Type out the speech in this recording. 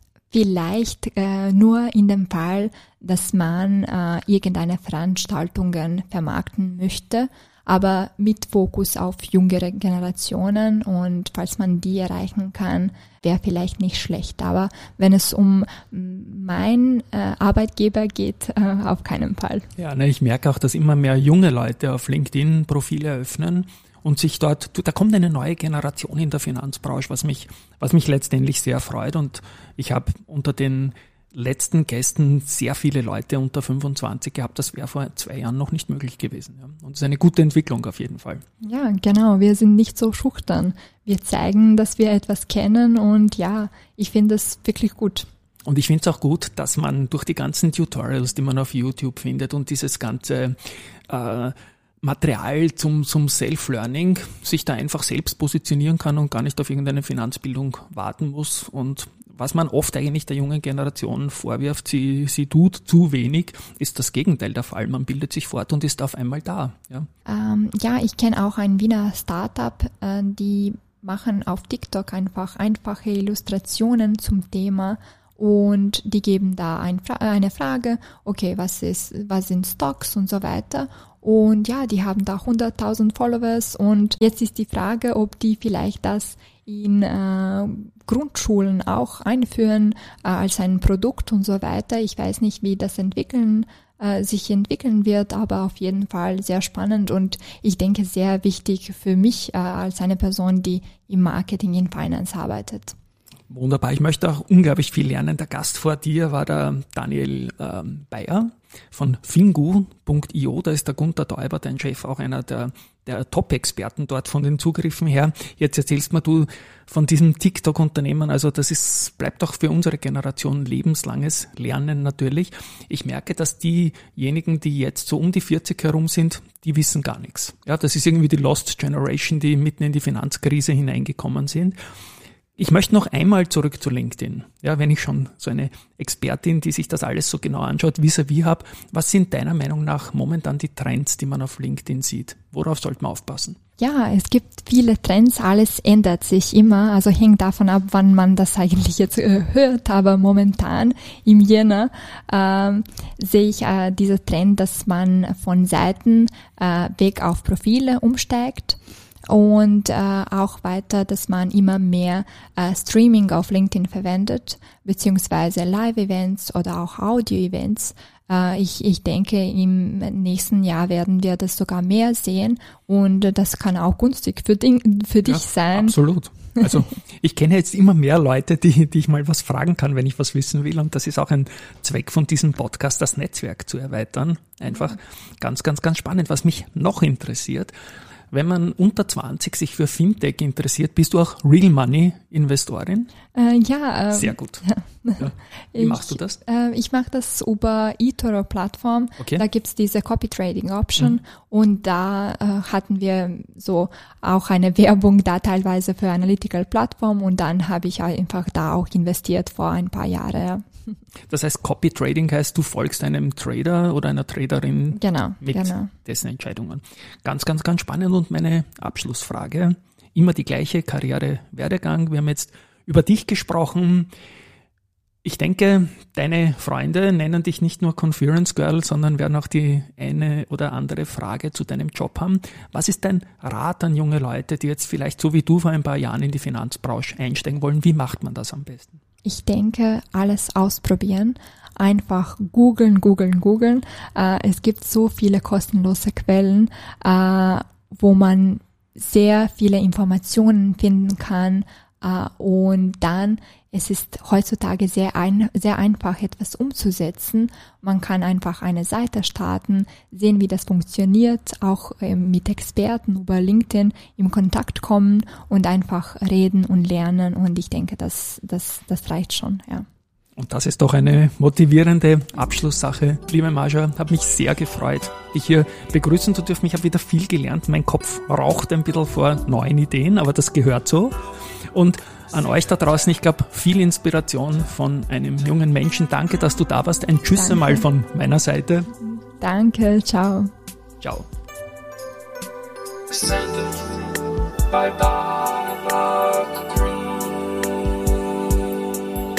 Vielleicht äh, nur in dem Fall, dass man äh, irgendeine Veranstaltungen vermarkten möchte, aber mit Fokus auf jüngere Generationen und falls man die erreichen kann, wäre vielleicht nicht schlecht. Aber wenn es um mein äh, Arbeitgeber geht, äh, auf keinen Fall. Ja, ne, ich merke auch, dass immer mehr junge Leute auf LinkedIn Profile eröffnen und sich dort, da kommt eine neue Generation in der Finanzbranche, was mich, was mich letztendlich sehr freut. Und ich habe unter den letzten Gästen sehr viele Leute unter 25 gehabt. Das wäre vor zwei Jahren noch nicht möglich gewesen. Ja. Und es ist eine gute Entwicklung auf jeden Fall. Ja, genau. Wir sind nicht so schüchtern. Wir zeigen, dass wir etwas kennen und ja, ich finde es wirklich gut. Und ich finde es auch gut, dass man durch die ganzen Tutorials, die man auf YouTube findet und dieses ganze äh, Material zum, zum Self-Learning sich da einfach selbst positionieren kann und gar nicht auf irgendeine Finanzbildung warten muss und was man oft eigentlich der jungen Generation vorwirft, sie, sie tut zu wenig, ist das Gegenteil der Fall. Man bildet sich fort und ist auf einmal da. Ja, ähm, ja ich kenne auch ein Wiener Startup, äh, die machen auf TikTok einfach einfache Illustrationen zum Thema und die geben da ein, eine Frage, okay, was ist, was sind Stocks und so weiter. Und ja, die haben da 100.000 Followers und jetzt ist die Frage, ob die vielleicht das in äh, Grundschulen auch einführen äh, als ein Produkt und so weiter. Ich weiß nicht, wie das entwickeln äh, sich entwickeln wird, aber auf jeden Fall sehr spannend und ich denke sehr wichtig für mich äh, als eine Person, die im Marketing in Finance arbeitet. Wunderbar. Ich möchte auch unglaublich viel lernen. Der Gast vor dir war der Daniel ähm, Bayer von fingu.io. Da ist der Gunther Däuber, dein Chef, auch einer der, der Top-Experten dort von den Zugriffen her. Jetzt erzählst mir du von diesem TikTok-Unternehmen. Also das ist, bleibt auch für unsere Generation lebenslanges Lernen natürlich. Ich merke, dass diejenigen, die jetzt so um die 40 herum sind, die wissen gar nichts. Ja, das ist irgendwie die Lost Generation, die mitten in die Finanzkrise hineingekommen sind. Ich möchte noch einmal zurück zu LinkedIn. Ja, wenn ich schon so eine Expertin, die sich das alles so genau anschaut, vis-à-vis habe, was sind deiner Meinung nach momentan die Trends, die man auf LinkedIn sieht? Worauf sollte man aufpassen? Ja, es gibt viele Trends, alles ändert sich immer, also hängt davon ab, wann man das eigentlich jetzt äh, hört, aber momentan im Jänner äh, sehe ich äh, dieser Trend, dass man von Seiten äh, weg auf Profile umsteigt und äh, auch weiter, dass man immer mehr äh, Streaming auf LinkedIn verwendet, beziehungsweise Live-Events oder auch Audio-Events. Äh, ich, ich denke, im nächsten Jahr werden wir das sogar mehr sehen und das kann auch günstig für, Ding, für dich ja, sein. Absolut. Also ich kenne jetzt immer mehr Leute, die, die ich mal was fragen kann, wenn ich was wissen will. Und das ist auch ein Zweck von diesem Podcast, das Netzwerk zu erweitern. Einfach ganz, ganz, ganz spannend. Was mich noch interessiert, wenn man unter 20 sich für Fintech interessiert, bist du auch Real Money Investorin? Äh, ja. Äh, Sehr gut. Ja. Wie ich, machst du das? Äh, ich mache das über eToro Plattform. Okay. Da gibt's diese Copy Trading Option mhm. und da äh, hatten wir so auch eine Werbung da teilweise für Analytical Plattform und dann habe ich einfach da auch investiert vor ein paar Jahren. Das heißt, Copy Trading heißt, du folgst einem Trader oder einer Traderin genau, mit genau. dessen Entscheidungen. Ganz, ganz, ganz spannend. Und meine Abschlussfrage, immer die gleiche Karriere-Werdegang. Wir haben jetzt über dich gesprochen. Ich denke, deine Freunde nennen dich nicht nur Conference Girl, sondern werden auch die eine oder andere Frage zu deinem Job haben. Was ist dein Rat an junge Leute, die jetzt vielleicht so wie du vor ein paar Jahren in die Finanzbranche einsteigen wollen? Wie macht man das am besten? Ich denke, alles ausprobieren. Einfach googeln, googeln, googeln. Äh, es gibt so viele kostenlose Quellen, äh, wo man sehr viele Informationen finden kann, und dann, es ist heutzutage sehr, ein, sehr einfach, etwas umzusetzen. Man kann einfach eine Seite starten, sehen, wie das funktioniert, auch ähm, mit Experten über LinkedIn im Kontakt kommen und einfach reden und lernen. Und ich denke, das, das, das reicht schon, ja. Und das ist doch eine motivierende Abschlusssache. Liebe Maja, hat mich sehr gefreut, dich hier begrüßen zu dürfen. Ich habe wieder viel gelernt. Mein Kopf raucht ein bisschen vor neuen Ideen, aber das gehört so. Und an euch da draußen, ich glaube, viel Inspiration von einem jungen Menschen. Danke, dass du da warst. Ein Tschüss Danke. mal von meiner Seite. Danke, ciao. Ciao.